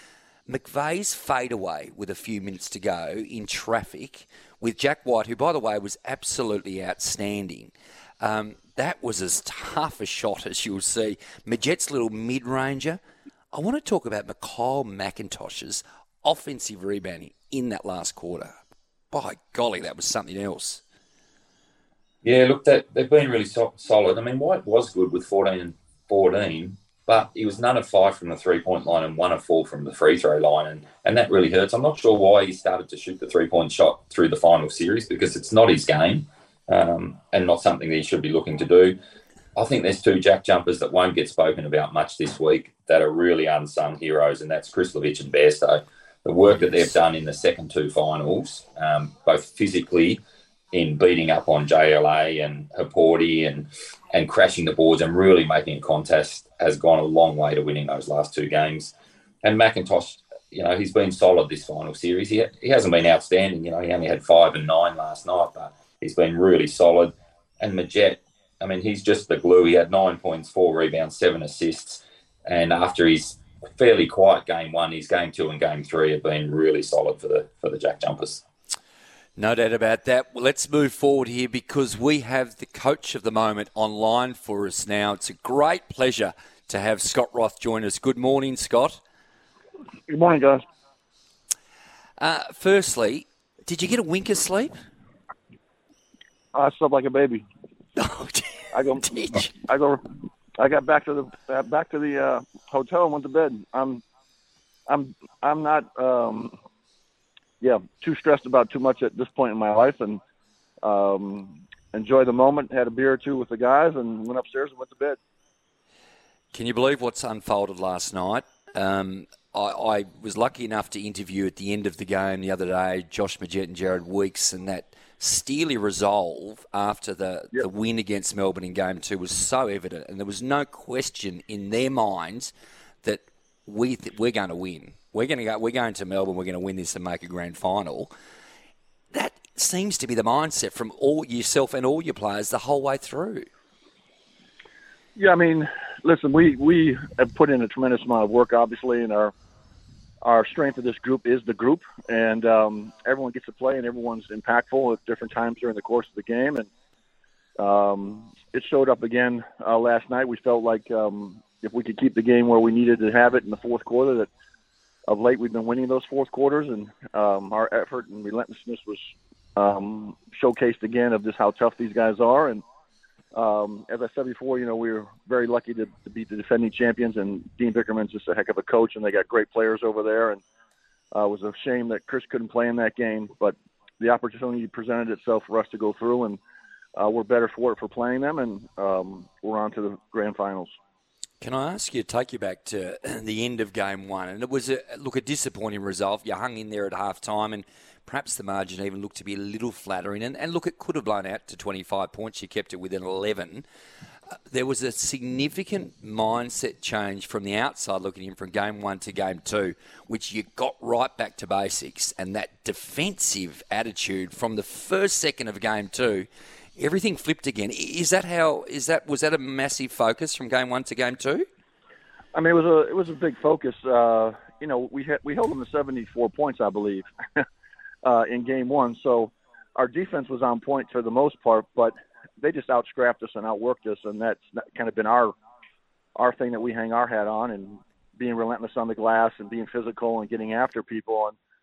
McVeigh's fadeaway with a few minutes to go in traffic with Jack White, who, by the way, was absolutely outstanding. Um, that was as tough a shot as you'll see. Magette's little mid ranger. I want to talk about MiKyle McIntosh's offensive rebounding in that last quarter. By golly, that was something else. Yeah, look, they, they've been really so- solid. I mean, White was good with 14 and 14, but he was none of five from the three point line and one of four from the free throw line. And, and that really hurts. I'm not sure why he started to shoot the three point shot through the final series because it's not his game um, and not something that he should be looking to do. I think there's two jack jumpers that won't get spoken about much this week that are really unsung heroes, and that's Krslovic and Bairstow. The work that they've done in the second two finals, um, both physically in beating up on JLA and Hukporti and and crashing the boards and really making a contest has gone a long way to winning those last two games. And McIntosh, you know, he's been solid this final series. He, he hasn't been outstanding. You know, he only had five and nine last night, but he's been really solid. And Magette, I mean, he's just the glue. He had nine points, four rebounds, seven assists. And after his fairly quiet game one, his game two and game three have been really solid for the for the Jack Jumpers. No doubt about that. Well, let's move forward here because we have the coach of the moment online for us now. It's a great pleasure to have Scott Roth join us. Good morning, Scott. Good morning, guys. Uh, firstly, did you get a wink of sleep? I slept like a baby. Oh, I go. I go. I got back to the uh, back to the uh, hotel and went to bed. I'm, I'm, I'm not. Um, yeah, too stressed about too much at this point in my life, and um, enjoy the moment. Had a beer or two with the guys, and went upstairs and went to bed. Can you believe what's unfolded last night? Um, I, I was lucky enough to interview at the end of the game the other day Josh Magette and Jared Weeks, and that steely resolve after the, the win against Melbourne in game two was so evident, and there was no question in their minds that we th- we're going to win. We're going to go. We're going to Melbourne. We're going to win this and make a grand final. That seems to be the mindset from all yourself and all your players the whole way through. Yeah, I mean, listen, we we have put in a tremendous amount of work, obviously, and our our strength of this group is the group, and um, everyone gets to play, and everyone's impactful at different times during the course of the game, and um, it showed up again uh, last night. We felt like um, if we could keep the game where we needed to have it in the fourth quarter, that of late we've been winning those fourth quarters, and um, our effort and relentlessness was um, showcased again of just how tough these guys are, and um, as I said before, you know, we were very lucky to, to beat the defending champions, and Dean Vickerman's just a heck of a coach, and they got great players over there. And uh, it was a shame that Chris couldn't play in that game, but the opportunity presented itself for us to go through, and uh, we're better for it for playing them, and um, we're on to the grand finals. Can I ask you to take you back to the end of game one? And it was a look a disappointing result. You hung in there at half time, and perhaps the margin even looked to be a little flattering. And, and look, it could have blown out to 25 points. You kept it within 11. Uh, there was a significant mindset change from the outside looking in from game one to game two, which you got right back to basics. And that defensive attitude from the first second of game two everything flipped again. Is that how? Is that was that a massive focus from game one to game two? I mean, it was a it was a big focus. Uh, you know, we had we held them to 74 points, I believe, uh, in game one. So our defense was on point for the most part, but they just outscrapped us and outworked us, and that's kind of been our our thing that we hang our hat on, and being relentless on the glass and being physical and getting after people. And